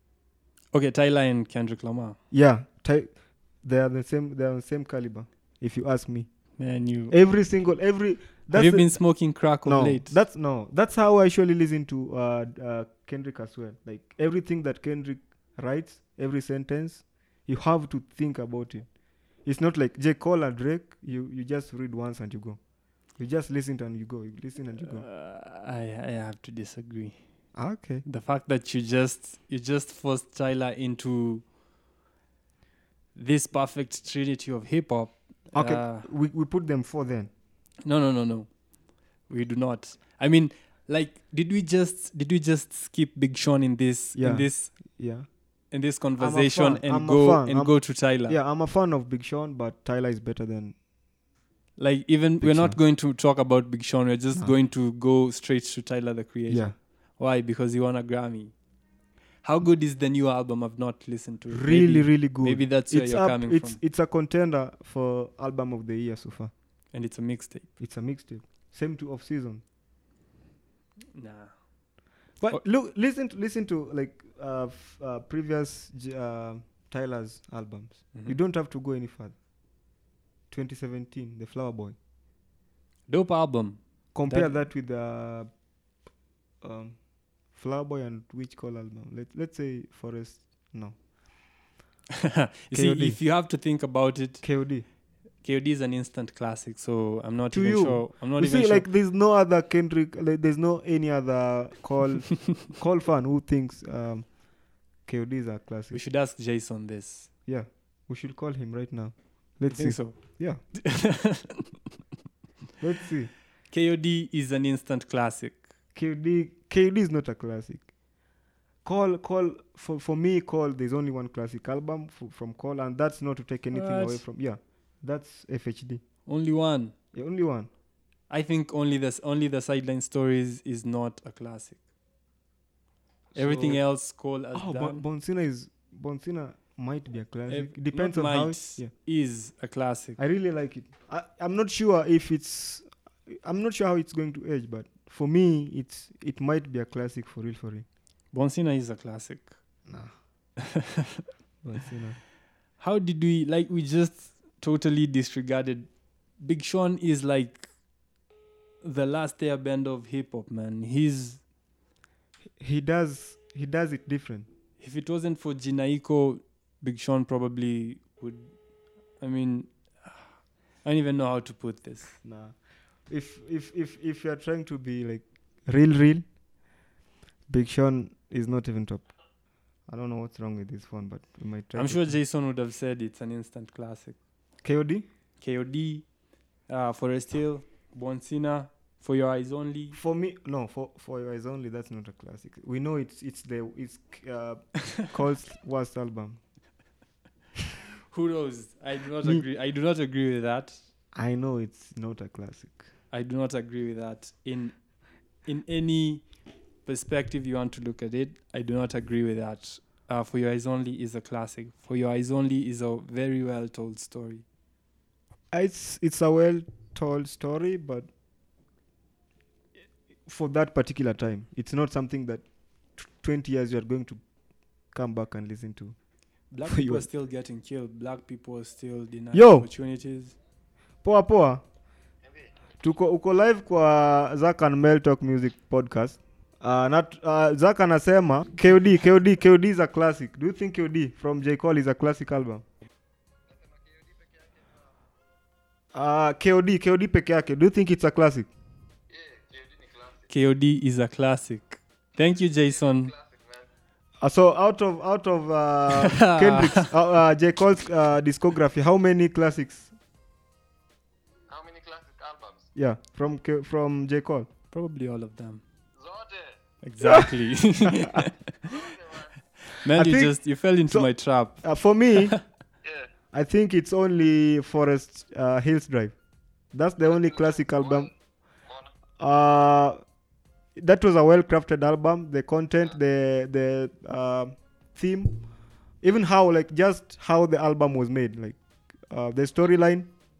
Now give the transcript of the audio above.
Okay, Tyler and Kendrick Lamar. Yeah, ty- they are the same. They are the same caliber. If you ask me, Man, you every single every. have you the- been smoking crack of no, late? that's no. That's how I usually listen to uh, uh, Kendrick as well. Like everything that Kendrick writes, every sentence, you have to think about it. It's not like J Cole and Drake. You you just read once and you go. You just listen and you go. You listen and you go. Uh, I I have to disagree. Ah, okay. The fact that you just you just forced Tyler into this perfect trinity of hip hop. Okay. uh, we we put them four then. No, no, no, no. We do not. I mean, like, did we just did we just skip Big Sean in this Yeah. in this Yeah. in this a conversation fan, and I'm a go fan, and I'm- go to Tyler? Yeah. I'm a fan of Big Sean, but Tyler is better than Like even Big we're not Sean. going to talk about Big Sean. We're just No. going to go straight to Tyler the Creator. yeah. Why? Because he won a Grammy. How good is the new album? I've not listened to. it. Really, maybe, really good. Maybe that's where it's you're up, coming it's from. it's a contender for album of the year so far. And it's a mixtape. It's a mixtape. Same to off season. Nah. But Oh. look, listen, to, listen to like uh, f- uh, previous J- uh, Tyler's albums. You Mhm. don't have to go any further. 2017, The Flower Boy. Dope album. Compare That- that, with the um, Flower Boy and which call album? Let Let's say Forest. No, you see, KOD. if you have to think about it, KOD. KOD is an instant classic, so I'm not To even you. sure. I'm not you even see, sure. like there's no other Kendrick. Like, there's no any other call call fan who thinks um, KOD is a classic. we should ask Jason this. Yeah, we should call him right now. I Let's see. think so. Yeah, let's see. KOD is an instant classic. KD KD is not a classic. Call, call for for me. Call. There's only one classic album f- from Call, and that's not to take anything What? away from. Yeah, that's FHD. Only one. The only one. I think only the only the sideline stories is not a classic. Everything So- else, Cole has Oh, done bon- Bonsina is Bonsina might be a classic. Eh, Depends on not how. might, it's- Yeah. is a classic. I really like it. I, I'm not sure if it's. I'm not sure how it's going to age, but for me, it's it might be a classic for real. For real. Bonsina is a classic. Bonsina. How did we like? We just totally disregarded. Big Sean is like the last airband of hip hop, man. He's he does. He does it different. if it wasn't for Jinaiko, Big Sean probably would. I mean, I don't even know how to put this. Nah. If if if if you're trying to be like real real, Big Sean is not even top. I don't know what's wrong with this phone, but we might try. I'm to- sure Jason would have said it's an instant classic. KOD KOD, uh, Forest Hill, Bonsina, For Your Eyes Only. for me no for for your eyes only that's not a classic. We know it's it's the it's uh, Cole's worst album. Who knows? I do not Me- agree. I do not agree with that. I know it's not a classic. I do not agree with that. In in any perspective you want to look at it, I do not agree with that. Uh, For Your Eyes Only is a classic. For Your Eyes Only is a very well told story. It's it's a well told story, but for that particular time, it's not something that tw- twenty years you are going to come back and listen to. Black For people your- are still getting killed. Black people are still denied Yo! opportunities. poa poa tuko uko live kwa zak and mel talk music podcast uh, na uh, zak anasema kod kod kod is a classic do you think kod from j cole is a classic album Uh, kod kod peke yake do you think it's a classic KOD is a classic. Thank you, Jason. uh, so out of out of uh, kendrick's uh, uh, j cole's uh, discography how many classics How many classic albums? yeah from K- from j cole Probably all of them. Zote. Exactly. Man, I you think- just you fell into so- my trap. uh, for me Yeah. I think it's only Forest uh, Hills Drive. That's the only classic album. Mona. Uh, that was a well-crafted album. The content, the the uh, theme, even how like just how the album was made, like uh, the storyline, Ah,